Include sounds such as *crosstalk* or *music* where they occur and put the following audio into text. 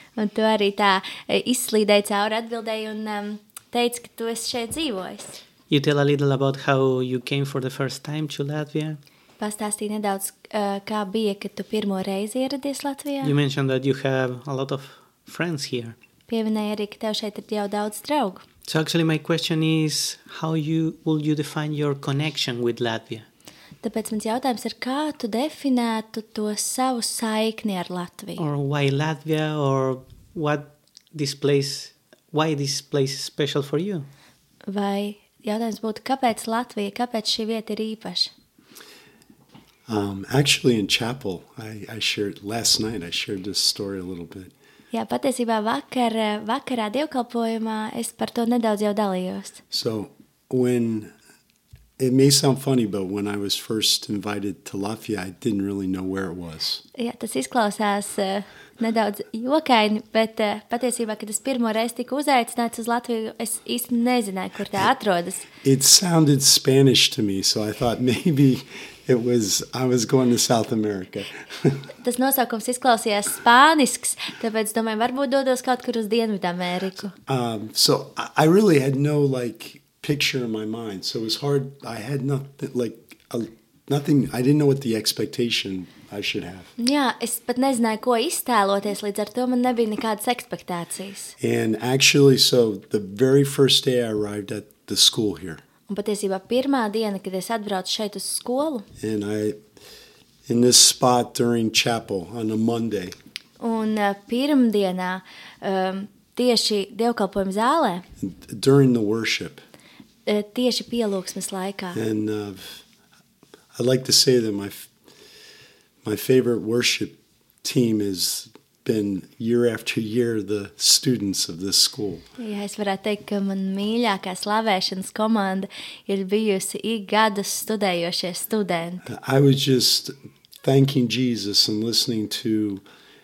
Un tu arī tā eh, izslīdēji cauri atbildēji un um, teici, ka tu esi šeit dzīvojis. You tell a little about how you came for the first time to Latvia. Pastāstīji nedaudz, eh, kā bija, kad tu pirmo reizi ieradies Latvijā. You mentioned that you have a lot of friends here. Pieminēji arī, ka tev šeit ir jau daudz draugu. So actually my question is how you will you define your connection with Latvia? Tāpēc mans jautājums ir, kā tu definētu to savu saikni ar Latviju? Or why Latvia or what this place why this place is special for you? Vai jautājums būtu, kāpēc Latvija, kāpēc šī vieta ir īpaša? Um, actually, in chapel, I, I shared last night. I shared this story a little bit. Jā, patiesībā vakar, eh, vakarā dievkalpojumā es par to nedaudz jau dalījos. So when it may sound funny, but when I was first invited to Lafayette, I didn't really know where it was. Jā, tas izklausās eh, nedaudz jokaini, bet eh, patiesībā, kad es pirmo reizi tiku uzaicināts uz Latviju, es īsti nezināju, kur tā atrodas. It sounded Spanish to me, so I thought *laughs* maybe it was I was going to South America. *laughs* Tas nosaukums izklausījās spānisks, tāpēc domāju, varbūt dodos kaut kur uz Dienvidameriku. um, so I, I really had no like picture in my mind. So it was hard. I had nothing like a, nothing. I didn't know what the expectation I should have. Jā, es pat nezināju, ko iztēloties, līdz ar to man nebija nekādas expectācijas. And actually, so the very first day I arrived at the school here, Un patiesībā pirmā diena, kad es atbraucu šeit uz skolu, and I, in this spot during chapel on a Monday, un eh, pirmdienā um, tieši dievkalpojuma zālē, during the worship, eh, tieši pielūgsmes laikā. and uh, I like to say that my f- my favorite worship team has been year after year the students of this school. Jā, es varētu teikt, ka man mīļākā slavēšanas komanda ir bijusi ik gadus studējošie studenti. I was just thanking Jesus and listening to